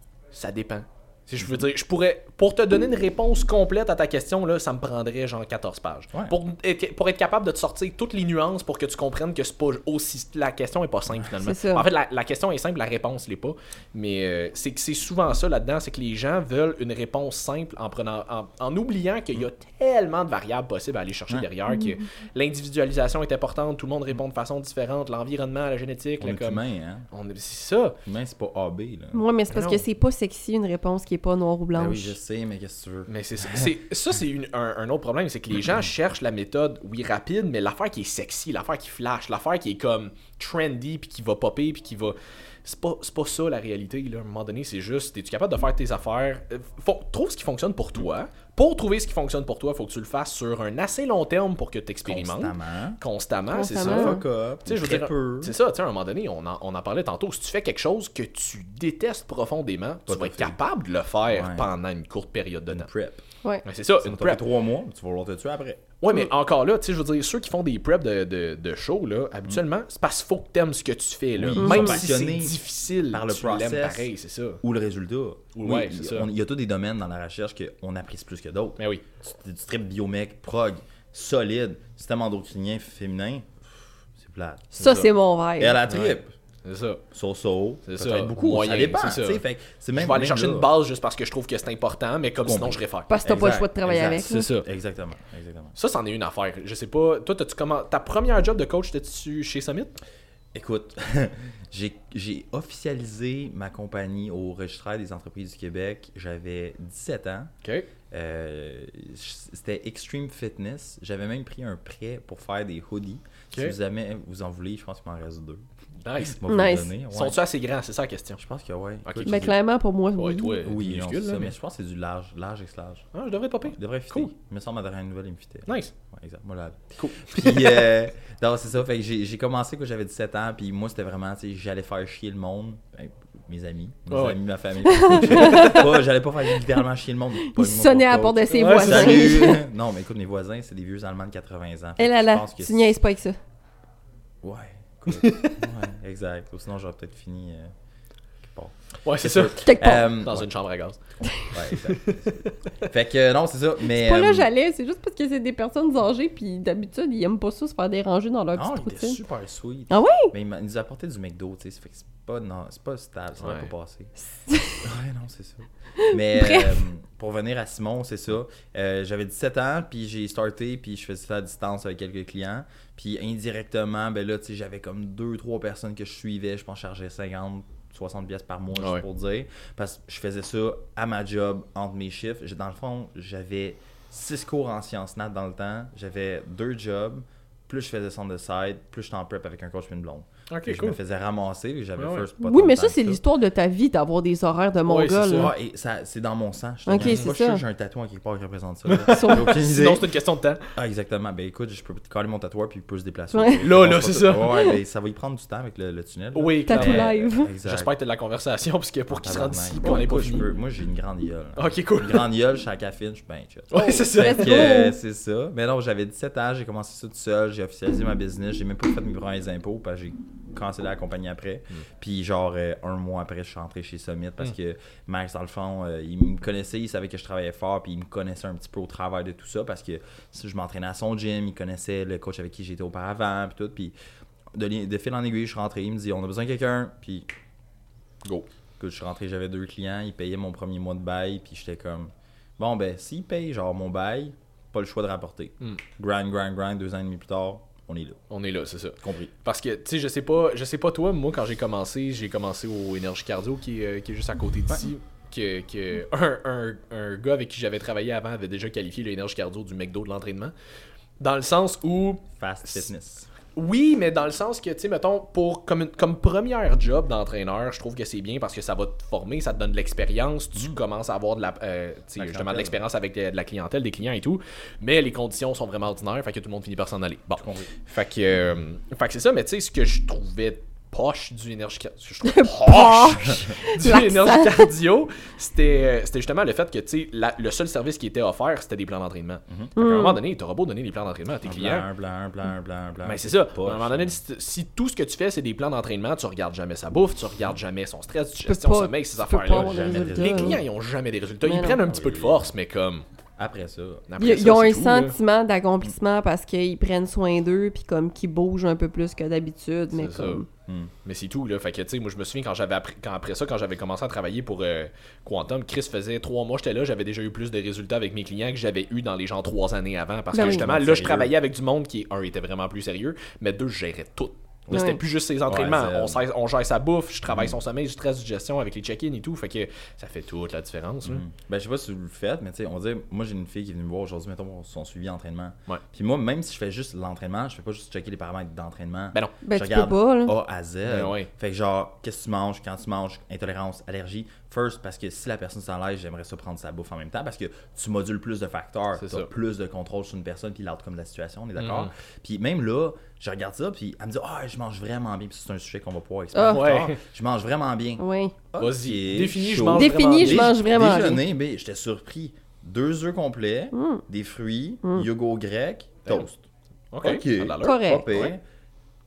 Ça dépend. Si je veux dire, je pourrais. Pour te donner une réponse complète à ta question, là, ça me prendrait genre 14 pages. Ouais. Pour, être, pour être capable de te sortir toutes les nuances pour que tu comprennes que c'est pas aussi. La question est pas simple finalement. En fait, la, la question est simple, la réponse l'est pas. Mais euh, c'est que c'est souvent ça là-dedans, c'est que les gens veulent une réponse simple en prenant. En, en oubliant qu'il y a tellement de variables possibles à aller chercher Ouais. derrière, que l'individualisation est importante, tout le monde répond de façon différente, l'environnement, la génétique, On le est comme. humain, hein. On est- C'est ça. Humain, c'est pas AB, là. Ouais, mais c'est parce Non. que c'est pas sexy une réponse qui est pas noire ou Ben blanche. oui, je sais, mais qu'est-ce que tu veux? Mais c'est ça, c'est un autre problème, c'est que les gens cherchent la méthode, oui, rapide, mais l'affaire qui est sexy, l'affaire qui flash, l'affaire qui est comme trendy, puis qui va popper, puis qui va. C'est pas, c'est pas ça la réalité, là. À un moment donné, c'est juste, es-tu capable de faire tes affaires? Euh, Faut, trouve ce qui fonctionne pour toi. Pour trouver ce qui fonctionne pour toi, faut que tu le fasses sur un assez long terme pour que tu expérimentes. Constamment. Constamment, c'est ça. Fuck up. Je veux dire, peu. c'est ça, tu sais, à un moment donné, on en, on en parlait tantôt. Si tu fais quelque chose que tu détestes profondément, tu vas être capable de le faire Ouais. pendant une courte période de Une temps. prep. Ouais. C'est ça, Ça une prep. trois mois, tu vas vouloir te tuer après. Ouais, mais encore là, tu sais, je veux dire, ceux qui font des preps de, de, de show, là, habituellement, c'est parce qu'il faut que t'aimes ce que tu fais, là. Oui, Même si c'est difficile, par le tu process. pareil, c'est ça. Ou le résultat. Ou- Oui, ouais, c'est ça. on- Il y a tous des domaines dans la recherche qu'on apprécie plus que d'autres. Mais oui. Du, du trip biomec, prog, solide, système endocrinien féminin, c'est plate. Ça, c'est mon verre. Et à la trip, C'est ça. so-so, C'est peut-être ça. beaucoup, Moyen, ça dépend. c'est même je vais aller chercher là. une base juste parce que je trouve que c'est important, mais comme Compris. sinon je réfère. Parce que t'as pas le choix de travailler exact, avec. C'est ça. Exactement, exactement. Ça, c'en est une affaire. Je sais pas. Toi, t'as-tu comment. Ta première job de coach, t'es-tu chez Summit? Écoute, j'ai j'ai officialisé ma compagnie au registraire des entreprises du Québec. J'avais 17 ans. Ok. Euh, C'était Extreme Fitness. J'avais même pris un prêt pour faire des hoodies. Si vous jamais vous en voulez, je pense qu'il m'en reste deux. Nice. Je Nice. ouais. Sont-tu assez grands? C'est ça la question. Je pense que ouais. Ok. Écoute, Ben, clairement, pour moi, Ouais, oui. toi, Oui, non, là, mais- mais je pense que c'est du large, large ex large. Ah, je devrais pas payer. Il devrait fitter. Cool. Il me semble, ma dernière nouvelle, il me fitait. Nice. Ouais, exact. Moi, là. Cool. Puis, euh, non, c'est ça. Fait que j'ai j'ai commencé quand j'avais 17 ans. Puis moi, c'était vraiment, tu sais, j'allais faire chier le monde. Ben, mes amis, mes ouais. amis, ma famille. J'allais pas faire littéralement chier le monde. pas Il sonnait à la porte de ses Ouais, voisins. Non, mais écoute, mes voisins, c'est des vieux Allemands de 80 ans. Fait Eh là je là, tu niaises pas avec ça. Ouais. ouais, exact. Ou sinon, j'aurais peut-être fini. euh, part. Ouais, c'est ça. sûr. Quelque part. Euh, Dans ouais, une chambre à gaz. ouais, exact. fait que non, c'est ça. Mais, C'est pas là euh, j'allais, c'est juste parce que c'est des personnes âgées, puis d'habitude, ils aiment pas ça se faire déranger dans leur Non, petite il était routine. super sweet. Ah ouais? Mais il, m'a- il nous a apporté du McDo, tu sais. ça Fait que c'est pas, non, c'est pas stable, ça va Ouais. pas passer. ouais, non, c'est ça. Mais Bref. euh, pour venir à Simon, c'est ça. Euh, J'avais 17 ans, puis j'ai starté, puis je faisais ça à distance avec quelques clients. Puis indirectement, ben là, tu sais, j'avais comme deux, trois personnes que je suivais. Je pense que je chargeais 50, 60 pièces par mois, Ah juste ouais. pour dire. Parce que je faisais ça à ma job, entre mes chiffres. Dans le fond, j'avais six cours en sciences nat dans le temps. J'avais deux jobs. Plus je faisais son de side, plus j'étais en prep avec un coach et une blonde. Je me faisais ramasser, et j'avais Ouais, first pas Oui, mais ça, c'est l'histoire de ta vie d'avoir des horaires de mongol. c'est ça. et ça, c'est dans mon sang. Je te Ok, dis. c'est ça. j'ai un tatouage quelque part qui représente ça. Sinon, c'est une question de temps. Ah, exactement. Ben écoute, je peux coller mon tatouage puis il peut se déplacer. Ouais. Là, là, c'est que- ça. Ouais, ben ça va y prendre du temps avec le, le tunnel. là. Oui, Tatou live. J'espère que t'as de la conversation, parce que pour qu'ils se Tabarnak. ici, on n'est pas Moi, j'ai une grande gueule. Ok, cool. Une grande gueule, je suis à cafine, je suis bien chill. Ouais, c'est ça. Euh, c'est ça. Mais non, j'avais 17 ans, j'ai commencé ça tout seul, j'ai officialisé ma business, j'ai même pas fait mes premiers impôts parce que j'ai cancellé la compagnie après. Mm. Puis genre euh, un mois après, je suis rentré chez Summit parce Mm. que Max, dans le fond, euh, il me connaissait, il savait que je travaillais fort, puis il me connaissait un petit peu au travers de tout ça parce que je m'entraînais à son gym, il connaissait le coach avec qui j'étais auparavant, puis tout. Puis de, fil en aiguille, je suis rentré, il me dit on a besoin de quelqu'un, puis Go. Écoute, je suis rentré, j'avais deux clients, ils payaient mon premier mois de bail, puis j'étais comme, bon, ben, s'ils payent genre mon bail, pas le choix de rapporter. Mm. Grind, grind, grind, deux ans et demi plus tard, on est là. On est là, c'est ça. Compris. Parce que, tu sais, je sais pas, je sais pas toi, moi, quand j'ai commencé, j'ai commencé au Énergie Cardio, qui est, euh, qui est juste à côté d'ici. Que, que un, un, un gars avec qui j'avais travaillé avant avait déjà qualifié l'énergie cardio du McDo de l'entraînement. Dans le sens où, Fast fitness. Oui, mais dans le sens que, tu sais, mettons, pour, comme, une- comme première job d'entraîneur, je trouve que c'est bien parce que ça va te former, ça te donne de l'expérience, tu commences à avoir de la, euh, La justement de l'expérience avec de, de la clientèle, des clients et tout. Mais les conditions sont vraiment ordinaires, fait que tout le monde finit par s'en aller. Bon. Fait que, euh, fait que c'est ça, mais tu sais, ce que je trouvais poche du énergie cardio. Je trouve poche du L'accent. énergie cardio, c'était euh, c'était justement le fait que, tu le seul service qui était offert, c'était des plans d'entraînement. Fait qu'à un moment donné, t'auras beau donner des plans d'entraînement à tes Un clients. blanc, un blanc, un blanc, un blanc, un blanc. Ben c'est ça. Poche. À un moment donné, si, si tout ce que tu fais, c'est des plans d'entraînement, tu regardes jamais sa bouffe, tu regardes jamais son stress, peux digestion, pas- sommeil, ces tu de résultats, Les là. clients, ils ont jamais des résultats. Mais ils non. prennent un petit peu de force, mais comme. Après ça, après Ils, ça, ils ont un tout, là. sentiment d'accomplissement parce qu'ils prennent soin d'eux puis comme qu'ils bougent un peu plus que d'habitude, mais comme hmm. Mais c'est tout, là. Fait que, tu sais, moi, je me souviens quand j'avais appris, quand après ça, quand j'avais commencé à travailler pour euh, Quantum, Chris faisait trois mois, j'étais là, j'avais déjà eu plus de résultats avec mes clients que j'avais eu dans les gens trois années avant. Parce Ben que oui. justement, Sérieux. là, je travaillais avec du monde qui, un, était vraiment plus sérieux, mais deux, je gérais tout. Là, c'était plus juste ses entraînements. Ouais, on, gère sa bouffe, je travaille son sommeil, je stress du gestion avec les check-in et tout. Fait que ça fait toute la différence. là. Hmm. Ben, je sais pas si vous le faites, mais tu sais, on dit, moi j'ai une fille qui est venue me voir aujourd'hui, mettons, pour son suivi entraînement. Ouais. Puis moi, même si je fais juste l'entraînement, je fais pas juste checker les paramètres d'entraînement. Ben non. ben je tu peux regarde pas là. A à Z. Ben ouais. Fait que genre, qu'est-ce que tu manges, quand tu manges, intolérance, allergie. First, parce que si la personne s'enlève, j'aimerais ça prendre sa bouffe en même temps parce que tu modules plus de facteurs, tu as ça. plus de contrôle sur une personne puis l'autre comme de la situation, on est d'accord? Mhm. Puis même là, je regarde ça puis elle me dit Ah, je mange vraiment bien. Puis c'est un sujet qu'on va pouvoir expliquer Ah. plus tard. Ouais. Je mange vraiment bien. Oui. Vas-y, Ok, définis, je mange Définis, vraiment je bien. mange vraiment bien. Déjeuner, ben, j'étais surpris. Deux œufs complets, Mm. des fruits, Mm. yogourt grec, toast. Ok, Ok. ça a de l'allure. Correct. Ouais.